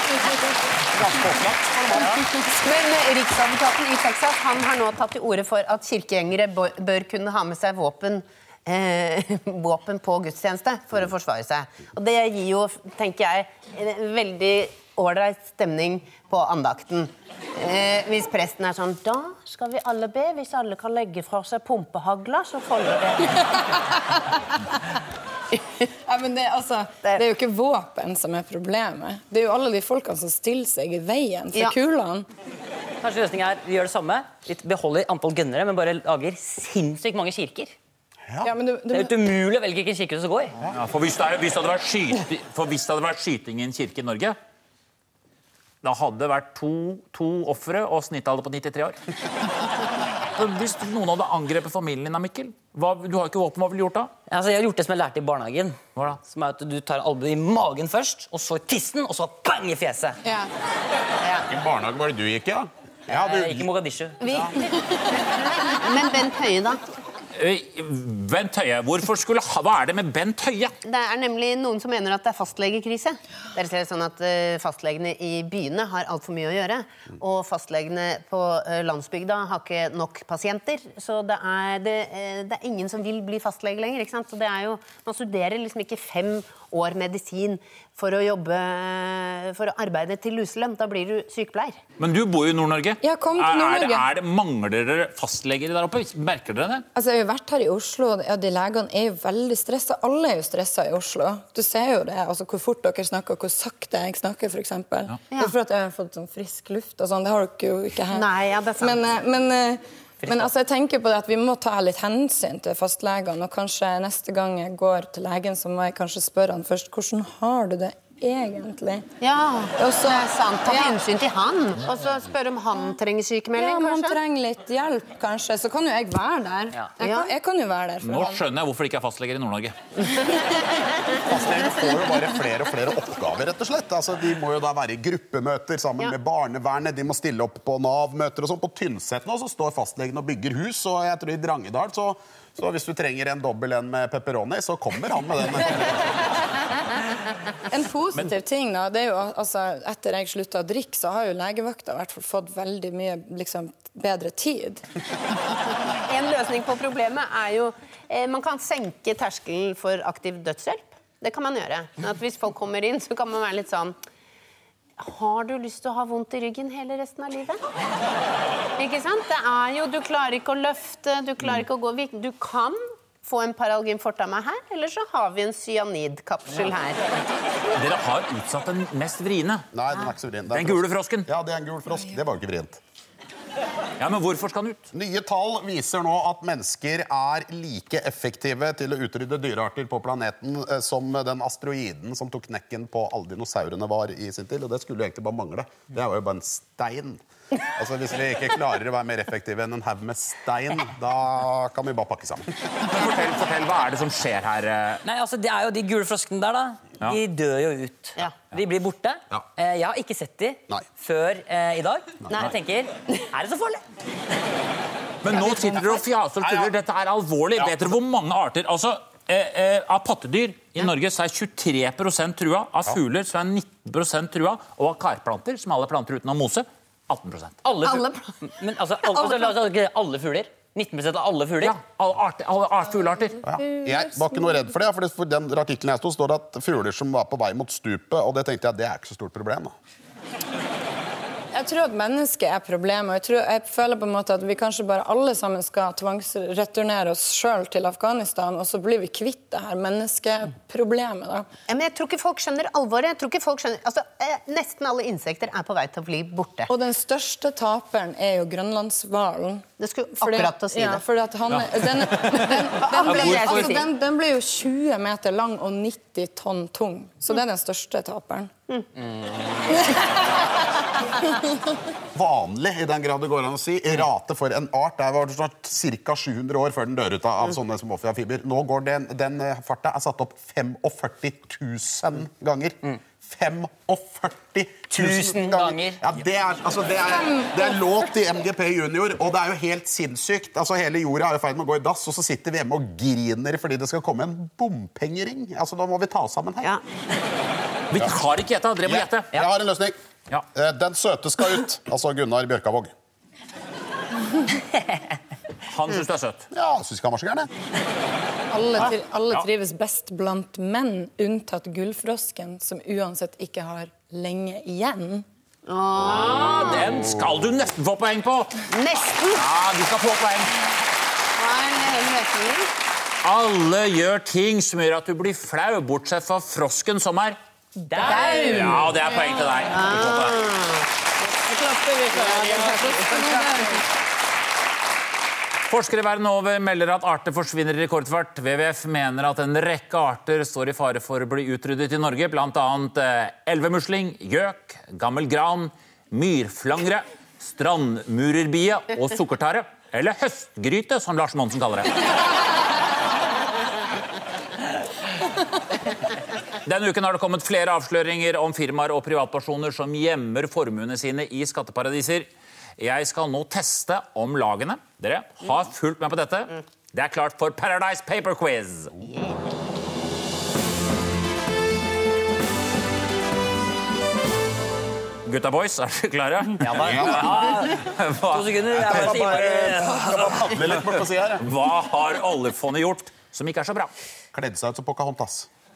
Men Riksadvokaten i Texas han har nå tatt til orde for at kirkegjengere bør kunne ha med seg våpen eh, våpen på gudstjeneste for å forsvare seg. Og Det gir jo, tenker jeg, en veldig ålreit stemning på andakten. Eh, hvis presten er sånn Da skal vi alle be. Hvis alle kan legge fra seg pumpehagla, så folder det. Ja, men det, altså, det er jo ikke våpen som er problemet. Det er jo alle de folkene som stiller seg i veien for Ja. kulene. Kanskje løsningen er vi gjør det samme. Vi beholder antall gønnere, men bare lager sinnssykt mange kirker. Ja, men du, du, Det er umulig å velge hvilken kirke du skal gå i. Ja, for, hvis det, er- hvis, det hadde vært skyte, for hvis det hadde vært skyting i en kirke i Norge, da hadde det vært to, to ofre og snittalder på 93 år. Hvis noen hadde angrepet familien din, Mikkel, hva, du har ikke våpen, hva ville du gjort da? Altså, jeg har gjort det som jeg lærte i barnehagen. Hva da? Som er at Du tar albuen i magen først, og så i tissen, og så bang i fjeset. ja. Hvilken barnehage var det du gikk i? Ja? du... Jeg gikk i Mogadishu. Vi... Men Bent Høie, da? Eh, Bent Høie, hvorfor skulle ha, Hva er det med Bent Høie? Det er nemlig noen som mener at det er fastlegekrise. Det er sånn at eh, Fastlegene i byene har altfor mye å gjøre. Og fastlegene på eh, landsbygda har ikke nok pasienter. Så det er, det, eh, det er ingen som vil bli fastlege lenger. ikke sant? Så det er jo, man studerer liksom ikke fem år medisin for å jobbe For å arbeide til luselønn. Da blir du sykepleier. Men du bor jo i Nord-Norge. Ja, kom til Er- er det- Nord-Norge. er det- Mangler dere fastleger der oppe? Merker dere det? Altså, har vært her i Oslo, og ja, de legene er jo veldig stressa. Alle er jo stressa i Oslo. Du ser jo det, altså hvor fort dere snakker, og hvor sakte jeg snakker, f.eks. eksempel. Det er for at jeg har fått sånn frisk luft og sånn. Det har dere jo ikke her. Nei, ja, det er sant. Men, eh, men, eh, men altså, jeg tenker på det at vi må ta litt hensyn til fastlegene. Og kanskje neste gang jeg går til legen, så må jeg kanskje spørre han først hvordan har du det egentlig? Ja, Også, det er sant. Ta Ja. hensyn til han. Og så spørre om han trenger sykemelding, Ja, om han trenger litt hjelp, kanskje, så kan jo jeg være der. Ja. Jeg, kan, jeg kan jo være der for Nå han. skjønner jeg hvorfor det ikke er fastleger i Nord-Norge. Fastlegene får jo bare flere og flere oppgaver, rett og slett. Altså, de må jo da være i gruppemøter sammen Ja. med barnevernet, de må stille opp på Nav-møter og sånn. På Tynset nå så står fastlegen og bygger hus, og jeg tror i Drangedal så, så hvis du trenger en dobbel en med pepperoni, så kommer han med den. En positiv ting da, det er jo altså, Etter jeg slutta å drikke, så har jo legevakta hvert fall fått veldig mye liksom, bedre tid. En løsning på problemet er jo eh, Man kan senke terskelen for aktiv dødshjelp. Det kan man gjøre. At hvis folk kommer inn, så kan man være litt sånn Har du lyst til å ha vondt i ryggen hele resten av livet? Ikke sant? Det er jo Du klarer ikke å løfte, du klarer ikke å gå Du kan få en paralgin meg her, eller så har vi en cyanidkapsel her. Dere har utsatt den mest vriene. Nei, den er ikke så vrien. Den gule frosken. Ja, det er en gul frosk. Det var jo ikke vrient. Ja, men hvorfor skal den ut? Nye tall viser nå at mennesker er like effektive til å utrydde dyrearter på planeten eh, som den asteroiden som tok knekken på alle dinosaurene var i sin tid. Og det skulle jo egentlig bare mangle. Det er jo bare en stein. Altså Hvis vi ikke klarer å være mer effektive enn en haug med stein, da kan vi bare pakke sammen. Men fortell, fortell, Hva er det som skjer her? eh? Nei, altså Det er jo de gule froskene der, da. Ja. De dør jo ut. Ja. De blir borte. Ja. Eh, Jeg har ikke sett de Nei. før eh, i dag. Nei. Jeg tenker Er det så farlig? Men nå sitter dere og fjaser og tuller. Dette er alvorlig. Vet dere hvor mange arter Altså, eh, eh, Av pattedyr i Norge så er 23% trua. Av fugler så er 19 trua. Og av karplanter, som alle planter utenom mose, 18 Alle, Alle Men altså, alle, altså, alle fugler. 19 av alle fugler. Ja, alle, arter, alle art, fuglearter. Ja. Jeg var ikke noe redd for det, for det- for den artikkelen jeg sto, står det at fugler som var på vei mot stupet, og det tenkte jeg det er ikke så stort problem. da. Jeg tror at mennesket er problemet. Jeg, tror, jeg føler på en måte at vi kanskje bare alle sammen skal tvangsreturnere oss sjøl til Afghanistan, og så blir vi kvitt det her menneskeproblemet. da. Ja, men jeg tror ikke folk skjønner alvoret. Jeg tror ikke folk skjønner, altså, eh, Nesten alle insekter er på vei til å bli borte. Og den største taperen er jo grønlandshvalen. Det skulle Fordi- akkurat å si ja, det. fordi at han, den, den, den, ble, altså, den, den ble jo 20 meter lang og 90 tonn tung. Så det er den største taperen. Vanlig, i den grad det går an å si. Rate for en art. Det var snart ca. 700 år før den dør ut av av sånne småfiafiber. Nå går den, den eh, farta er satt opp 45 000 ganger. 45 000 ganger. Ja, det er, altså, det er, det er låt i MGP junior, og det er jo helt sinnssykt. Altså, hele jorda er i ferd med å gå i dass, og så sitter vi hjemme og griner fordi det skal komme en bompengering. Altså, da må vi ta oss sammen her. Ja. Vi har ikke gjetta. Dere må Ja, gjette. Jeg har en løsning. Ja. Eh, Den søte skal ut. Altså Gunnar Bjørkavåg. Han syns du er søt. Ja, syns ikke han var så gæren. jeg. Alle, tri- alle trives best blant menn, unntatt gullfrosken, som uansett ikke har lenge igjen. Den skal du nesten få poeng på! Nesten! Ja, du skal få poeng. Alle gjør ting som gjør at du blir flau, bortsett fra frosken som er Der! Ja, det er poeng til deg. Det. Forskere verden over melder at arter forsvinner i rekordfart. WWF mener at en rekke arter står i fare for å bli utryddet i Norge, bl.a. elvemusling, gjøk, gammel gran, myrflangre, strandmurerbie og sukkertare. Eller høstgryte, som Lars Monsen kaller det. Denne uken har det kommet flere avsløringer om firmaer og privatpersoner som gjemmer formuene sine i skatteparadiser. Jeg skal nå teste om lagene dere har fulgt med på dette, Det er klart for Paradise Paper Quiz. Gutta boys, er dere klare? Ja, da. Ja, Hva, to sekunder. Jeg bare bare Padle litt bort på sida her, hva har oljefondet gjort som ikke er så bra? Kledd seg ut som Pocahontas.